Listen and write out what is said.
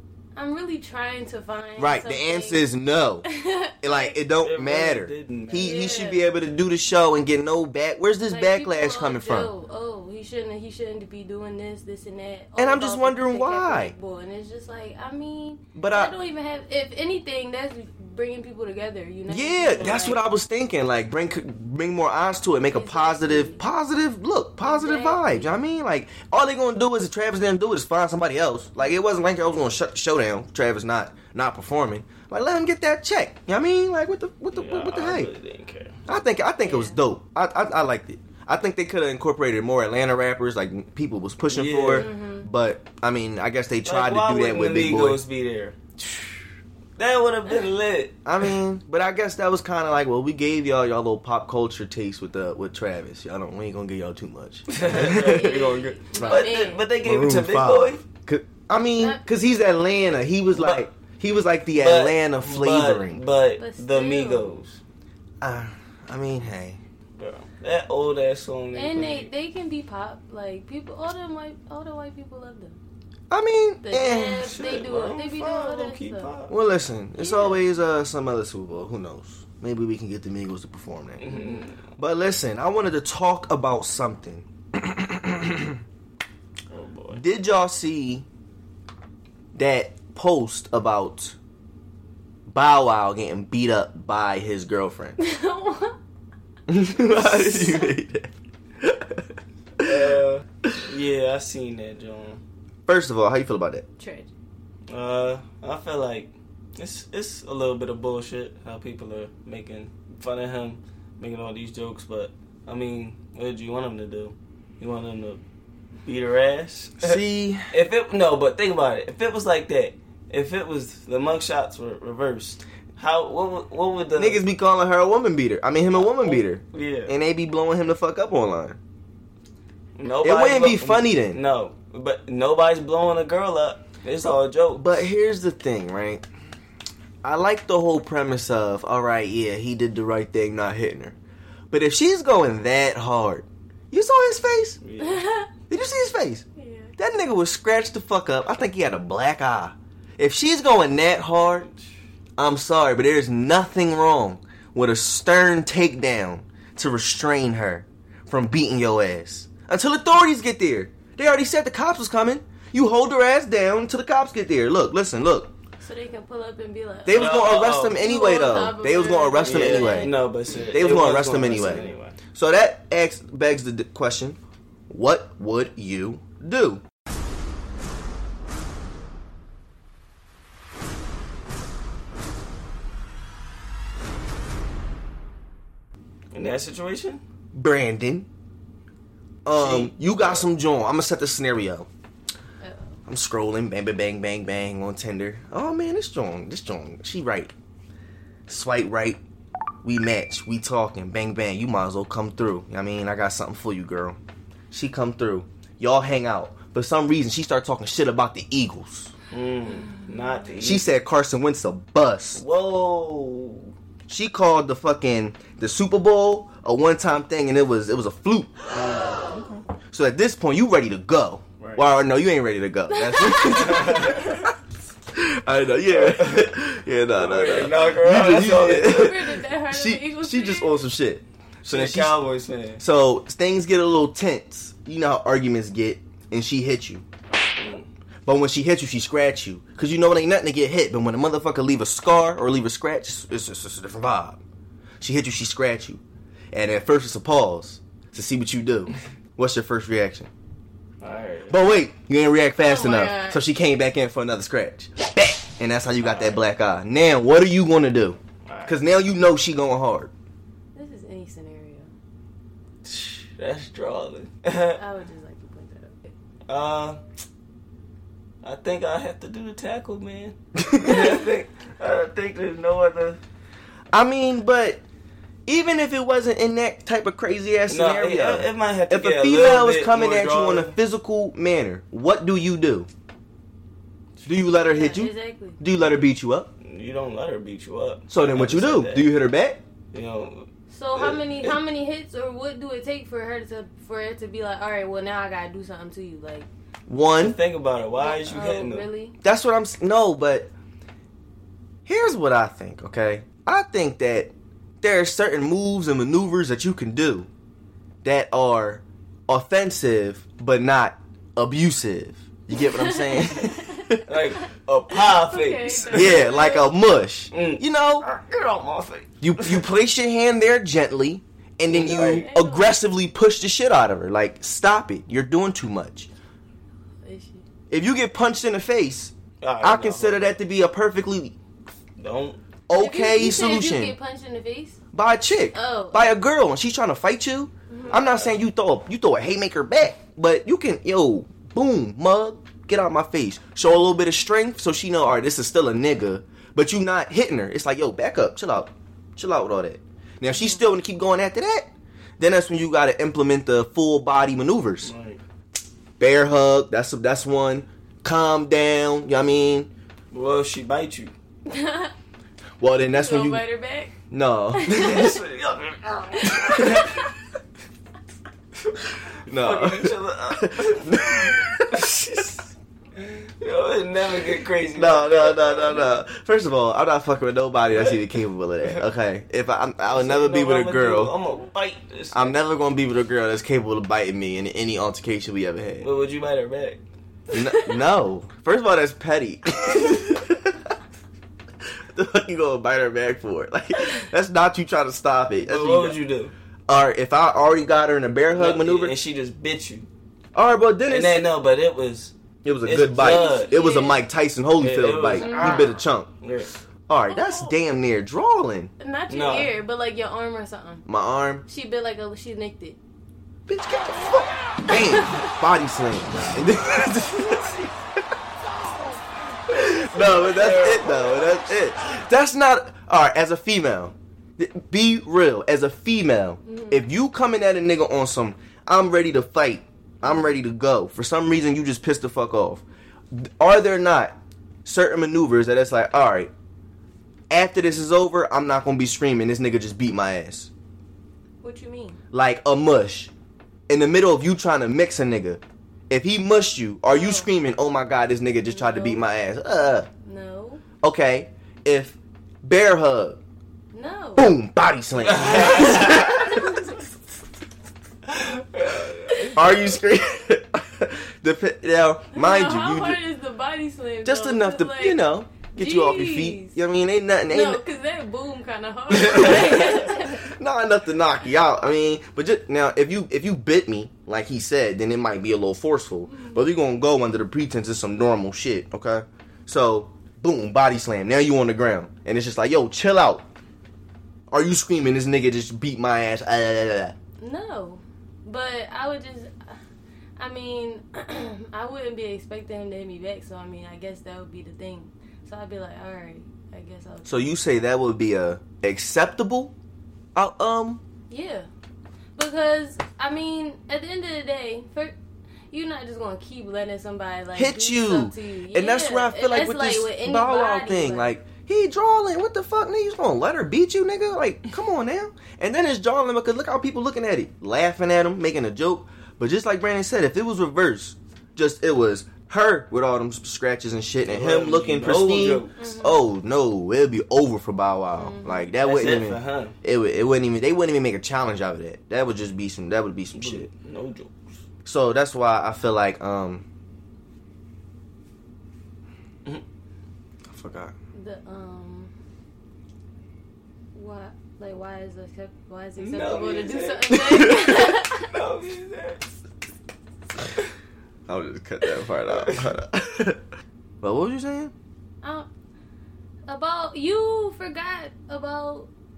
I'm really trying to find Right. The something. answer is no. Like it don't It really matter. didn't he he matter. should be able to do the show and get no back. Where's this Like, people backlash all coming from? do, Oh, he shouldn't. He shouldn't be doing this, this, and that. And all I'm just about the wondering pick up why. black boy. And it's just like, I mean, But uh, I, I- don't even have. If anything, that's bringing people together. You know? Yeah, that's what I was thinking. Like bring bring more eyes to it, make a positive positive look, positive Exactly. vibe. You know what I mean? Like all they gonna do is if Travis didn't do it is find somebody else. Like it wasn't like I was gonna shut the show down. Travis not not performing. Like let him get that check. You know what I mean? Like what the what the what, the I heck? really didn't care. I think I think it was Yeah. dope. I I, I liked it. I think they could have incorporated more Atlanta rappers, like people was pushing Yeah. for. But I mean, I guess they Like, tried why to do that with wouldn't the Big Boy. Migos be there? That would have been lit. I mean, but I guess that was kind of like, well, we gave y'all y'all little pop culture taste with the with Travis. Y'all don't we ain't gonna give y'all too much. They gonna get- but, they, but they gave it to Maroon Big Boy. five. C- I mean, cause he's Atlanta. He was But- like he was like the But- Atlanta but- flavoring. But, But the still. Migos, Uh, I mean, hey, bro. That old ass song. And they played. they can be pop. Like people, all them white, all the white people love them. I mean, The eh. Jazz, they do Maroon it. They be doing five all don't that keep stuff. pop. Well, listen, it's Yeah. always uh, some other Super Bowl. Who knows? Maybe we can get the Migos to perform that. Mhm. But listen, I wanted to talk about something. Oh boy. Did y'all see that post about Bow Wow getting beat up by his girlfriend? How did you hate that? Uh, yeah, I seen that, John. First of all, how you feel about that? Tragic. Uh, I feel like it's it's a little bit of bullshit how people are making fun of him, making all these jokes. But I mean, what did you want him to do? You want him to beat her ass? See, if it no, but think about it. If it was like that, if it was the mug shots were reversed, how what would- what would the niggas be calling her a woman beater. I mean, him a woman beater. Oh, Yeah, And they be blowing him the fuck up online. nobody. it wouldn't be blo- funny then. No, but nobody's blowing a girl up. It's all jokes. But here's the thing, right? I like the whole premise of, all right, yeah, he did the right thing not hitting her. But if she's going that hard, you saw his face? Yeah. yeah. Did you see his face? That nigga was scratched the fuck up. I think he had a black eye. If she's going that hard, I'm sorry, but there's nothing wrong with a stern takedown to restrain her from beating your ass. Until authorities get there. They already said the cops was coming. You hold her ass down until the cops get there. Look, listen, look. So they can pull up and be like, They was gonna Uh-oh. arrest him anyway, You on top though. of They was gonna her. arrest him Yeah. anyway. No, but shit, They was it gonna arrest him arrest anyway. So that asks, begs the d- question: What would you do? In that situation, Brandon. Um, She- you got some joint. I'm gonna set the scenario. Uh-oh. I'm scrolling, bang, bang, bang, bang, bang on Tinder. Oh man, this joint, this joint, she right. Swipe right. We match. We talking. Bang, bang. You might as well come through. I mean, I got something for you, girl. She come through. Y'all hang out. For some reason, she start talking shit about the Eagles. mm, not the She said Carson Wentz a bust. Whoa. She called the fucking the Super Bowl a one time thing, and it was it was a fluke. So at this point, you ready to go? Right. Well, no, you ain't ready to go. That's I know, yeah, yeah, no, no, no. You just- you- she she just on some shit. So So then the she Cowboys fan. so things get a little tense. You know how arguments get, and she hit you. But when she hits you, she scratch you. Cause you know it ain't nothing to get hit. But when a motherfucker leave a scar or leave a scratch, it's, it's, it's a different vibe. She hit you, she scratch you. And at first it's a pause to see what you do. What's your first reaction? Alright. But wait, you ain't react fast Oh my enough. God. So she came back in for another scratch. Bang! And that's how you got that black eye. Now what are you gonna do? Cause now you know she going hard. This is any scenario. That's drawing. I would just like to point that out. uh, I think I have to do the tackle, man. I think I don't think there's no other. I mean, but even if it wasn't in that type of crazy ass No, it, scenario, it might have to uh, if get a little female is bit coming more at you in a drawing. physical manner, what do you do? Do you let her hit Yeah, you? Exactly. Do you let her beat you up? you don't let her beat you up. So then, what you do? Do you hit her back? You know, So how many how many hits or what do it take for her to for it to be like, all right, well now I gotta do something to you? Like One. Think about it. Why is you hitting oh, them? really? That's what I'm. s- No, but here's what I think. Okay, I think that there are certain moves and maneuvers that you can do that are offensive but not abusive. You get what I'm saying? Like a pie Okay, face. so- yeah, like a mush. Mm. You know, Get off my face. you you place your hand there gently, and then you Right. aggressively push the shit out of her. Like, stop it! You're doing too much. Is she? If you get punched in the face, All right, I no, consider that to be a perfectly Don't. okay If you, you said solution. You get punched in the face. by a chick, Oh. by a girl, and she's trying to fight you. I'm not saying you throw you throw a haymaker back, but you can yo boom mug get out of my face. Show a little bit of strength so she know all right this is still a nigga, but you not hitting her. It's like yo back up, chill out, chill out with all that. Now if she still want to keep going after that, then that's when you got to implement the full body maneuvers. Like, Bear hug, that's that's one. Calm down, you know what I mean. well, if she bite you. Well then that's you when gonna you bite her back. no no. Fucking each other up. Yo, it never get crazy. No, no, no, no, no. First of all, I'm not fucking with nobody that's even capable of that. Okay, if I, I'm, I'll never be with a girl. I'm Oh gonna bite this. I'm never gonna be with a girl that's capable of biting me in any altercation we ever had. But would you bite her back? No, no. first of all, that's petty. the fuck you gonna bite her back for? Like, that's not you trying to stop it. That's But you what would you do? All right, if I already got her in a bear hug maneuver, And she just bit you. all right, but then And it's, then no, but it was. it was a it's good bite. blood. It was a Yeah. Mike Tyson Yeah, it Holyfield was- Ah. bite. You bit a chunk. Yeah. All right, that's damn near drawing. Not your No. ear, but like your arm or something. My arm. She bit like a. She nicked it. Bitch, get the fuck. Bam. Body slam. no, but that's it, though. That's it. That's not. Alright, as a female, th- be real. As a female, if you coming at a nigga on some, I'm ready to fight, I'm ready to go, for some reason you just pissed the fuck off. Are there not certain maneuvers that it's like, alright, after this is over, I'm not gonna be screaming, this nigga just beat my ass? What you mean? like a mush in the middle of you trying to mix a nigga. If he mushed you, are you screaming, "Oh my god, this nigga just tried to beat my ass"? Uh, No. okay. If bear hug, No. boom, body slam. are you screaming? Dep- now, mind Now, How you, you hard ju- is the body slam? just though? enough to It's like- you know get you off your feet. jeez. You know what I mean? Ain't nothing. Ain't No, no- because that boom kind of hard. not enough to knock you out. I mean, but just now, if you if you bit me, like he said, then it might be a little forceful. But we're gonna go under the pretense of some normal shit, okay? So, boom, body slam. Now you on the ground, and it's just like, yo, chill out. Are you screaming? This nigga just beat my ass. Ah, ah, ah, ah. No, but I would just. I mean, I wouldn't be expecting him to hit me back. So I mean, I guess that would be the thing. So I'd be like, all right, I guess I'll. So you say that would be a acceptable, uh, um, Yeah, because I mean, at the end of the day, for, you're not just gonna keep letting somebody like hit do you. stuff to you. And that's where I Yeah, feel like it's with this with bow wow anybody, thing, like he drawing, what the fuck, nigga? You just gonna let her beat you, nigga? Like, come on now. And then it's drawing because look how people looking at it, laughing at him, making a joke. But just like Brandon said, if it was reversed, just it was her with all them scratches and shit, and Well, him looking no pristine. jokes. Oh no, it'd be over for Bow Wow. Mm-hmm. Like that That's wouldn't it for even. him. It, would, it wouldn't even. They wouldn't even make a challenge out of that. That would just be some. That would be some Mm-hmm. shit. No joke. So that's why I feel like um Mhm. I forgot. the um, why like why is it accept, why is it No, acceptable to you do said- something? back? No, he's there. Oh, I'll just cut that part out. Hold up. but what was you saying? Um, about you forgot about